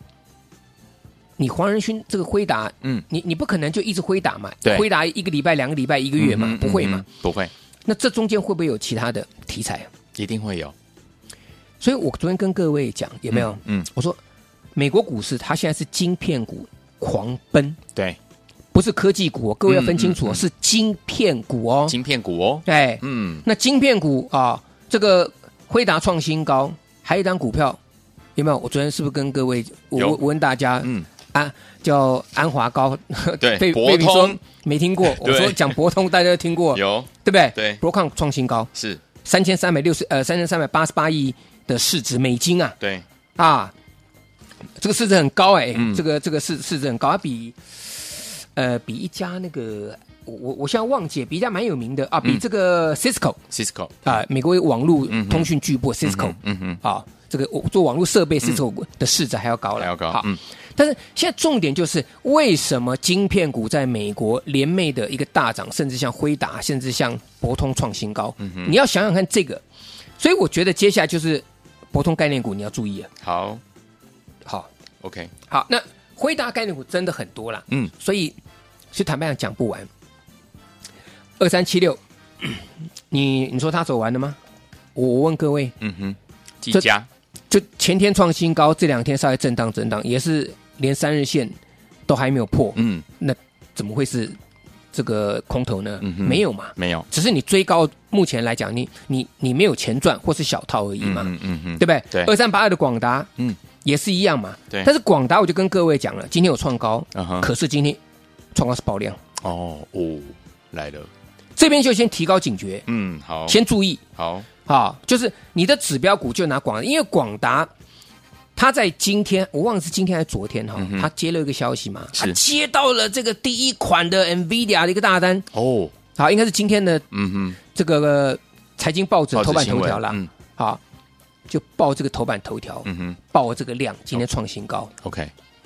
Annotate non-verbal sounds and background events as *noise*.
你黄仁勋这个辉达，嗯，你你不可能就一直辉达嘛，对辉达一个礼拜、两个礼拜、一个月嘛，嗯哼不会嗯嘛？哼不会，那这中间会不会有其他的题材？一定会有，所以我昨天跟各位讲，有没有？嗯，我说美国股市它现在是晶片股狂奔，对，不是科技股、哦，各位要分清楚哦，嗯嗯嗯是晶片股哦。晶片股哦，哎，嗯，那晶片股啊，这个辉达创新高，还有一张股票。有没有？我昨天是不是跟各位，我有我问大家，嗯，啊，叫安华高，对 *laughs* 被博被你说通没听过，我对说讲博通大家都听过，对有不对？对博康创新高是，三千三百六十呃三千三百八十八亿的市值美金啊对，啊，这个市值很高哎、嗯这个这个市市值很高，它比呃比一家那个我我我现在忘记，比一家蛮有名的啊，比嗯这个 Cisco Cisco，啊、美国网络嗯哼通讯巨擘 Cisco、嗯哼，嗯啊，这个我做网络设备 Cisco 的市值还要高了，还要高好，，嗯，但是现在重点就是，为什么晶片股在美国联袂的一个大涨，甚至像辉达，甚至像博通创新高？嗯你要想想看这个。所以我觉得接下来就是博通概念股你要注意了。好好， ，OK，好，那辉达概念股真的很多啦，嗯，所以是坦白讲讲不完。二三七六， *clears throat* 你你说它走完了吗？我我问各位，嗯哼，技这嘉，就前天创新高，这两天稍微震荡震荡，也是连三日线都还没有破，嗯，怎么会是这个空头呢？嗯哼没有嘛，没有，只是你追高，目前来讲，你你你没有钱赚或是小套而已嗯嘛，嗯嗯嗯，对不对？对二三八二的广达，嗯嗯，也是一样嘛。对但是广达我就跟各位讲了，今天有创高，嗯哼，可是今天创高是爆量，哦哦，来了，这边就先提高警觉，嗯，好，先注意好，啊，就是你的指标股就拿广达，因为广达。它在今天，我忘了是今天还是昨天哈、嗯他哼它揭露一个消息嘛，是它接到了这个第一款的 NVIDIA 的一个大单，哦，好，应该是今天的嗯这个呃财经报纸哼，头版新头闻条啦，嗯好，就报这个头版头条，嗯哼报这个量，今天创新高， ，OK，